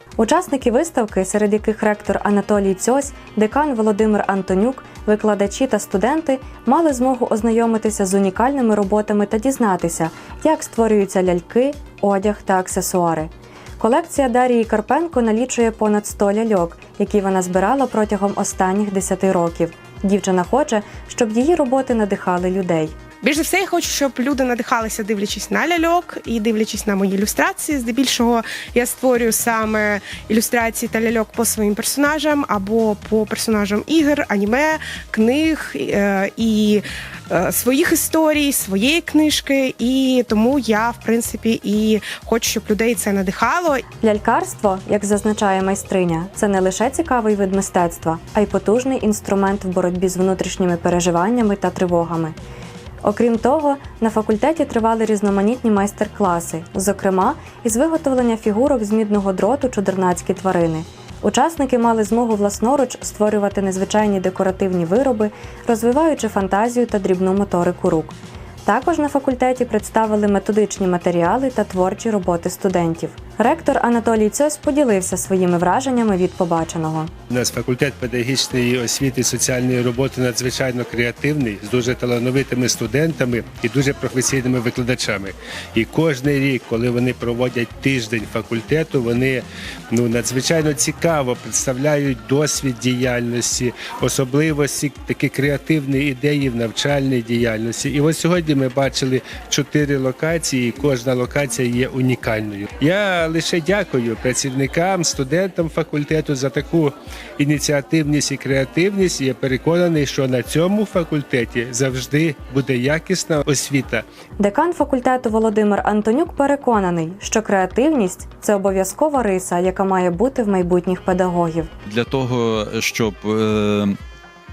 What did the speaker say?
Учасники виставки, серед яких ректор Анатолій Цьось, декан Володимир Антонюк, викладачі та студенти, мали змогу ознайомитися з унікальними роботами та дізнатися, як створюються ляльки, одяг та аксесуари. Колекція Дарії Карпенко налічує понад 100 ляльок, які вона збирала протягом останніх 10 років. Дівчина хоче, щоб її роботи надихали людей. Більш за все, я хочу, щоб люди надихалися, дивлячись на ляльок і дивлячись на мої ілюстрації. Здебільшого я створюю саме ілюстрації та ляльок по своїм персонажам або по персонажам ігор, аніме, книг е, і е, своїх історій, своєї книжки. І тому я, в принципі, і хочу, щоб людей це надихало. Лялькарство, як зазначає майстриня, це не лише цікавий вид мистецтва, а й потужний інструмент в боротьбі з внутрішніми переживаннями та тривогами. Окрім того, на факультеті тривали різноманітні майстер-класи, зокрема, із виготовлення фігурок з мідного дроту чудернацькі тварини. Учасники мали змогу власноруч створювати незвичайні декоративні вироби, розвиваючи фантазію та дрібну моторику рук. Також на факультеті представили методичні матеріали та творчі роботи студентів. Ректор Анатолій Цьось поділився своїми враженнями від побаченого. У нас факультет педагогічної освіти і соціальної роботи надзвичайно креативний, з дуже талановитими студентами і дуже професійними викладачами. І кожен рік, коли вони проводять тиждень факультету, вони ну надзвичайно цікаво представляють досвід діяльності, особливості такі креативні ідеї в навчальній діяльності. І ось сьогодні ми бачили чотири локації, і кожна локація є унікальною. Я лише дякую працівникам, студентам факультету за таку ініціативність і креативність. І Я переконаний, що на цьому факультеті завжди буде якісна освіта. Декан факультету Володимир Антонюк переконаний, що креативність це обов'язкова риса, яка має бути в майбутніх педагогів. для того, щоб е,